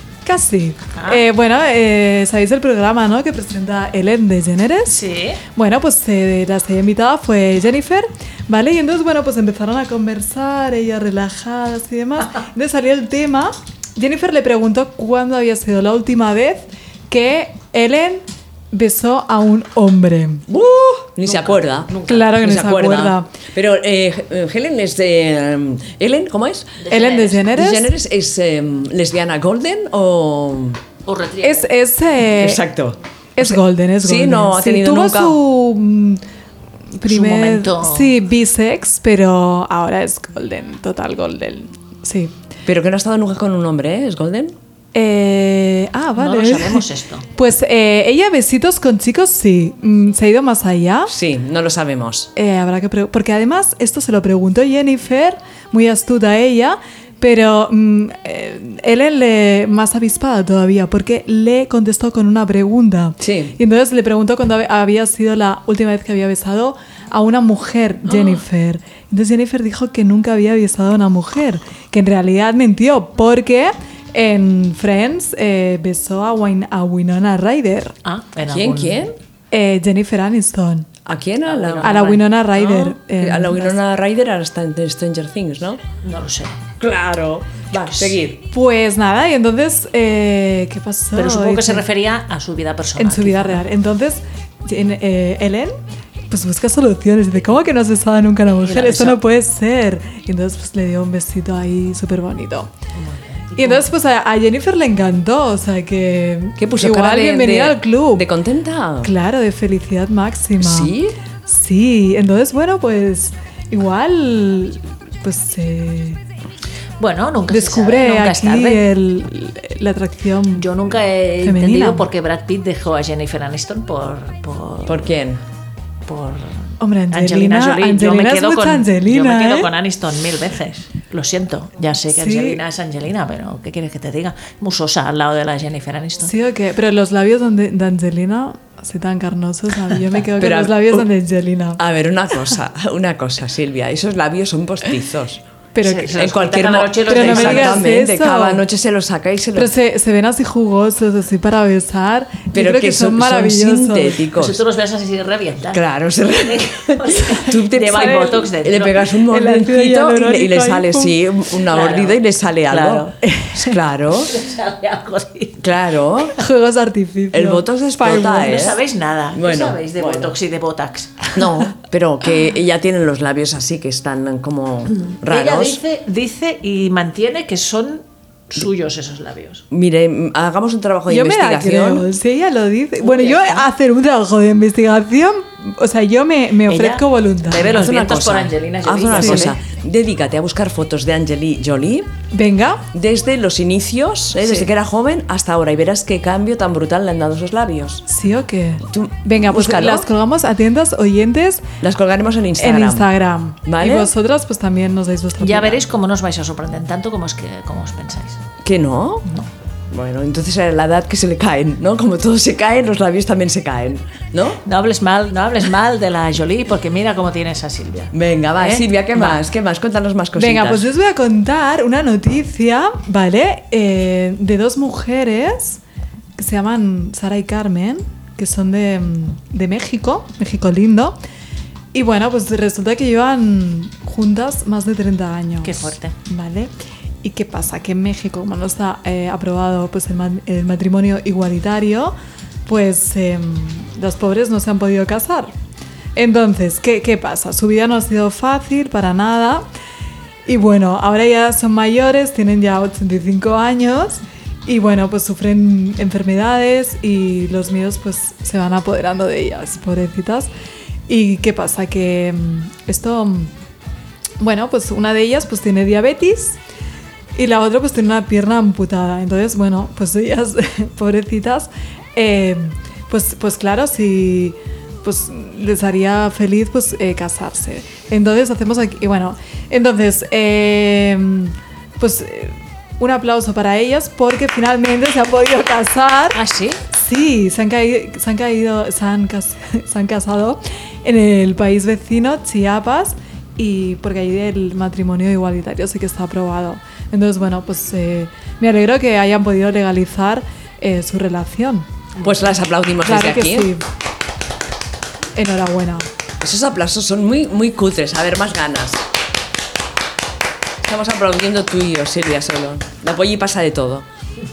Casi. Ah. Eh, bueno, eh, sabéis el programa, ¿no? Que presenta Ellen DeGeneres. Sí. Bueno, pues eh, la estrella invitada fue Jennifer, ¿vale? Y entonces, bueno, pues empezaron a conversar, ellas relajadas y demás. Entonces salió el tema. Jennifer le preguntó cuándo había sido la última vez que Ellen besó a un hombre. ¡Uh! Ni se acuerda. Claro que no se acuerda. Pero eh, eh, Helen es de. em, ¿Helen? ¿Cómo es? Ellen DeGeneres. DeGeneres es em, lesbiana golden o. O retriever. Es, es, eh, Exacto. Es golden, es Sí, golden. no ha tenido tuvo nunca- su mm, primer momento. sí bisex, pero ahora es golden, total golden. Sí. Pero que no ha estado nunca con un hombre, ¿eh? ¿Es golden? Eh, ah, vale. lo sabemos esto. Pues eh, ella besitos con chicos sí, Mm, se ha ido más allá. Sí, no lo sabemos. Eh, habrá que pre- porque además esto se lo preguntó Jennifer, muy astuta ella, pero mm, eh, Ellen le más avispada todavía porque le contestó con una pregunta. Sí. Y entonces le preguntó cuándo hab- había sido la última vez que había besado a una mujer, Jennifer. Entonces Jennifer dijo que nunca había besado a una mujer, que en realidad mintió porque en Friends eh, besó a, Win- a Winona Ryder, Ah, en ¿Quién? algún- ¿Quién? Eh, Jennifer Aniston. ¿A quién? A la, A la Winona Ryder. eh, a la Winona Ryder ahora está en Stranger Things, ¿no? No lo sé. Claro. Va, seguir. Pues nada, y entonces, eh, ¿qué pasó? Pero supongo que se Dice, refería a su vida personal. este. En su vida real. Entonces, en- eh, Ellen, pues busca soluciones. Dice, ¿cómo que no has besado nunca a una mujer? Esto no puede ser. Y entonces, pues le dio un besito ahí súper bonito. Y entonces, pues a, a Jennifer le encantó. O sea que. ¿Qué puso Igual, cara de- bienvenida de- al club. ¿De contenta? Claro, de felicidad máxima. ¿Sí? Sí. Entonces, bueno, pues. Igual. Pues. eh, Bueno, nunca se sabe, descubre Pues, nunca es aquí tarde. el- la atracción. Yo nunca he Femenina. entendido por qué Brad Pitt dejó a Jennifer Aniston por por, ¿Por quién? por Hombre, Angelina, Angelina, Jolie. yo me Angelina es quedo mucha con Angelina, yo me quedo ¿eh? con Aniston mil veces. Lo siento, ya sé que Sí. Angelina es Angelina, pero ¿qué quieres que te diga? Musosa al lado de la Jennifer Aniston. Sí, ok. Pero los labios donde- de Angelina, así tan carnosos, a mí yo me quedo con Pero a- los labios uh, de Angelina. A ver, una cosa, una cosa, Silvia. Esos labios son postizos. Pero, Sí, que- sí. En los cualquier cuentan a mo- los chelos Pero de no me digas Exactamente, eso. cada noche se los saca y se pero los... se, se ven así jugosos, así para besar. Yo Pero creo que son- Pues son maravillosos. sintéticos. Si tú los ves así revientan. Claro, se tú te Lleva sale- botox dentro. le pegas un El ácido mordidito y, le- y le hialurónico ahí, sale, pum. sí, una Claro. mordida y le sale algo. Claro, Sale algo así. claro. Juegos de artificio. El botox explota, Fireworks. ¿eh? No sabéis nada. Bueno, no sabéis de bueno. Botox y de Botax. No, pero que ya tienen los labios así que están como Ella raros. dice, dice y mantiene que son suyos esos labios. Mire, mm, hagamos un trabajo de yo me la investigación. creo, si ella lo dice. Bueno, yo hacer un trabajo de investigación, o sea, yo me, me ofrezco Ella voluntad. bebe los Haz una vientos por cosa, Angelina Haz Jolie. una Sí. cosa. Dedícate a buscar fotos de Angeli Jolie Venga, desde los inicios, ¿eh? desde Sí. que era joven hasta ahora, y verás qué cambio tan brutal le han dado sus labios. ¿sí o qué? Tú- Venga, pues búscalo. las colgamos a tiendas oyentes Las colgaremos en Instagram. en Instagram. ¿Vale? Y vosotras, pues también nos dais vuestra Ya opinión. veréis cómo no os vais a sorprender tanto como, es que, como os pensáis. ¿Que no? Bueno, entonces a la edad que se le caen, ¿no? Como todo se cae, los labios también se caen, ¿no? No hables mal, no hables mal de la Jolie porque mira cómo tienes a Silvia. Venga, va, ¿Eh? Silvia, ¿qué Va. más? ¿Qué más? Cuéntanos más cositas. Venga, pues yo os voy a contar una noticia, ¿vale? Eh, de dos mujeres que se llaman Sara y Carmen, que son de, mm, de México, México lindo. Y bueno, pues resulta que llevan juntas más de 30 años. Qué fuerte. ¿Vale? ¿Y qué pasa? Que en México, como no está eh, aprobado pues, el, ma- el matrimonio igualitario, pues em, los pobres no se han podido casar. Entonces, ¿qué, ¿qué pasa? Su vida no ha sido fácil para nada. Y bueno, ahora ya son mayores, tienen ya 85 años y bueno, pues sufren enfermedades y los miedos pues se van apoderando de ellas, pobrecitas. ¿Y qué pasa? Que mm, esto, mm, bueno, pues una de ellas pues tiene diabetes y la otra pues tiene una pierna amputada. Entonces, bueno, pues ellas, pobrecitas, eh, pues, pues claro, si pues les haría feliz pues eh, casarse. Entonces hacemos aquí, y bueno, entonces, eh, pues eh, un aplauso para ellas porque finalmente se han podido casar. ¿Ah, sí? Sí, se han, caído, se han caído, se han, cas- se han casado en el país vecino, Chiapas, y porque ahí el matrimonio igualitario sí que está aprobado. Entonces, bueno, pues eh, me alegro que hayan podido legalizar eh, su relación. Pues las aplaudimos Claro desde que aquí. sí. Enhorabuena. Pues Esos aplausos son muy, muy cutres. A ver, más ganas. Estamos aplaudiendo tú y yo, Silvia, solo. La Polly pasa de todo.